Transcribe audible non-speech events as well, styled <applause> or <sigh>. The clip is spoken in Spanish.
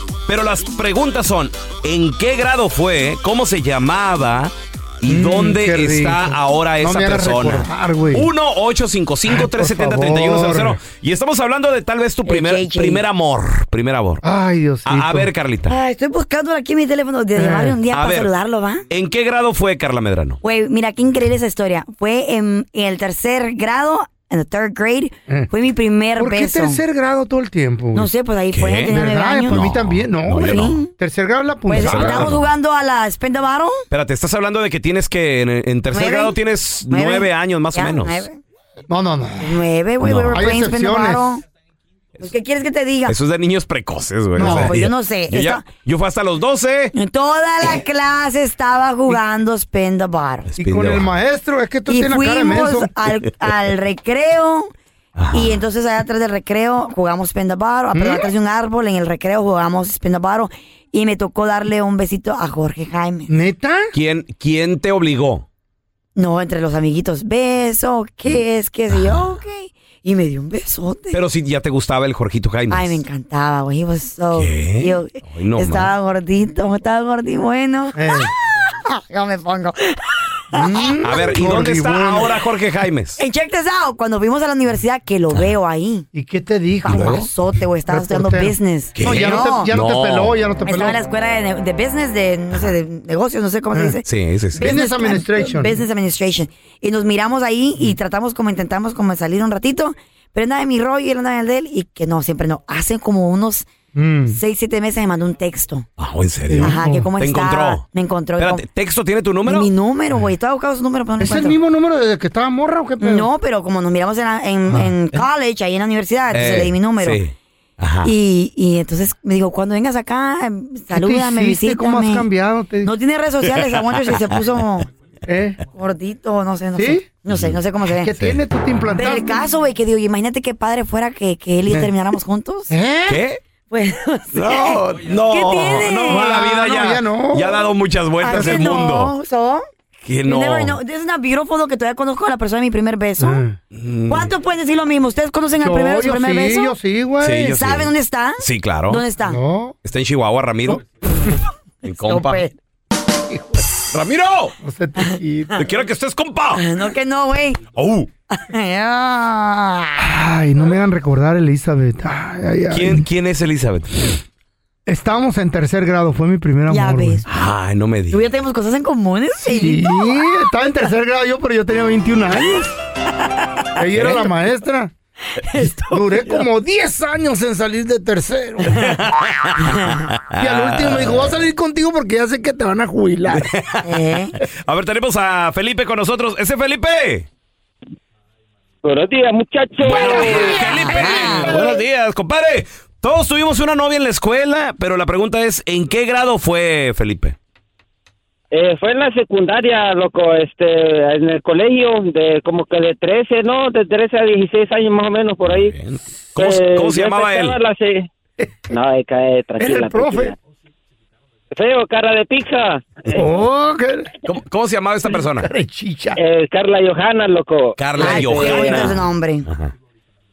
Pero las preguntas son: ¿en qué grado fue? ¿Cómo se llamaba? ¿Y dónde Mm, qué rico. está ahora No esa me hagas persona? Uh, recordar, güey. 1-855-370-3100. favor. Y estamos hablando de tal vez tu primer, JJ. primer amor. Primer amor. Ay, Dios A, a ver, Carlita. Ay, estoy buscando aquí mi teléfono desde Eh. el barrio un día A para ver. saludarlo, ¿va? ¿En qué grado fue Carla Medrano? Güey, mira qué increíble esa historia. Fue en, en el tercer grado, en el third grade, Eh. fue mi primer ¿Por qué beso. tercer grado todo el tiempo? güey? No sé, pues ahí ¿Qué? fue, tenía nueve ¿Verdad? años. Por mí también. No, No, yo güey. no. Tercer grado la Pues punta. grado. estamos jugando a la Spend the Bottle. Espérate, estás hablando de que tienes que. En, en tercer Nueve. grado tienes nueve, años más Ya, o menos. Nueve, No, no, no. Nueve, güey, No. we were Hay playing Spin the excepciones. Bottle. Pues, ¿Qué quieres que te diga? Eso es de niños precoces, güey. No, pues yo no sé. Yo, ya- Esta- yo fui hasta los 12. Toda la clase estaba jugando Spin the Bottle. Eh. Y con el maestro, es que tú Y tienes la cara de fuimos menso. Ah. al, <laughs> al recreo. Y entonces allá atrás del recreo jugamos Spin the Bottle. ¿Mm? Ah, perdón, atrás de un árbol en el recreo jugamos Spin the Bottle. Y me tocó darle un besito a Jorge Jaime. ¿Neta? ¿Quién, ¿Quién te obligó? No, entre los amiguitos, Mm. beso, qué es, qué es. Y yo, ok. Y me dio un besote. Pero si ya te gustaba el Jorgito Jaime. Ay, me encantaba, güey. He was so- ¿Qué? yo- Ay, no estaba gordito, estaba gordito. Bueno, Eh. <laughs> yo me pongo. Mm, A ver, ¿y Jordi, dónde está bueno. ahora Jorge Jaimes? En Check This Out, cuando fuimos a la universidad, que lo veo ahí. Ah. ¿Y qué te dijo? Famosote, güey. Estaba estudiando Reportero. business. ¿Qué? No, ya no, No. te, ya no te No. peló, ya no te peló. Ah. Estaba en la escuela de, de business, de, no sé, de negocios, no sé cómo se dice. Sí, sí, sí. Business administration. Mm. Business Administration. Y nos miramos ahí y tratamos como intentamos como salir un ratito, pero nada de mi rollo y él andaba en el de él y que no, siempre no. Hace como unos Mm. seis, siete meses me mandó un texto. Ah, ¿en serio? Ajá, que cómo ¿Te estaba. encontró? Me encontró. Espérate, ¿texto tiene tu número? Mi número, güey. Estaba buscando su número, pero no lo ¿Es el encuentro. mismo número desde que estaba morra o qué pedo? No, pero como nos miramos en, la- en- en college, ahí en la universidad, entonces Eh, le di mi número. Sí. Ajá. Y, y entonces me dijo, cuando vengas acá, em, ¿Qué te salúdame, hiciste? visítame. ¿Cómo has cambiado? Te- No tiene redes sociales, a Wonder si se puso <laughs> ¿Eh? gordito, no sé, no ¿Sí? sé. No sé, no sé cómo se ¿Qué ve. tiene? ¿Tú te Pero implantaste? el caso, güey, que digo, imagínate qué padre fuera que, que él y yo termináramos juntos. <laughs> ¿Eh? ¿Qué? Pues, no sé. No, no. ¿Qué tiene? No, la vida Ah, no, ya, ya no. ya ha dado muchas vueltas Claro el que mundo. No, so, Que no. no. Never know. Isn't that beautiful lo que todavía conozco a la persona de mi primer beso? Ah. Mm. ¿Cuántos pueden decir lo mismo? ¿Ustedes conocen al Mm. Yo, primero de su yo primer sí, beso? yo sí, güey. Sí, yo sí. ¿Saben dónde está? Sí, claro. ¿Dónde está? No. <laughs> pues, Está en Chihuahua, Ramiro. El compa. Tope. ¡Ramiro! No sé, tiquito. ¡Te quiero que estés, compa! Ah, No que no, güey. ¡Oh! Ah. Ay, no me hagan recordar, Elizabeth. Ay, ay, ay. ¿Quién, ¿Quién es Elizabeth? Estábamos en tercer grado, fue mi primer amor. Ya güey. ves. Ay, no me Tú digas. ya tenemos cosas en común, Sí, sí. estaba en tercer grado yo, pero yo tenía 21 años. Ella era la maestra. Duré como 10 años en salir de tercero. y al último me dijo, voy a salir contigo porque ya sé que te van a jubilar. <laughs> ¿Eh? A ver, tenemos a Felipe con nosotros. ¡Ese Felipe! Buenos días, muchachos. Felipe, Ah. buenos días, compadre. Todos tuvimos una novia en la escuela, pero la pregunta es, ¿en qué grado fue Felipe? Eh, fue en la secundaria, loco, este, en el colegio, de como que de 13, no, de 13 a 16 años más o menos por ahí. Bien. ¿Cómo, Eh, cómo se yo llamaba él? empezaba la se- No, eh, cae, tranquila. Era el profe. tranquila. Feo, cara de pizza. <laughs> Oh, qué ¿Cómo, cómo se llamaba esta persona? rechicha. Eh, Carla Johanna, loco. Carla Ay, qué bonito ese Johanna. nombre.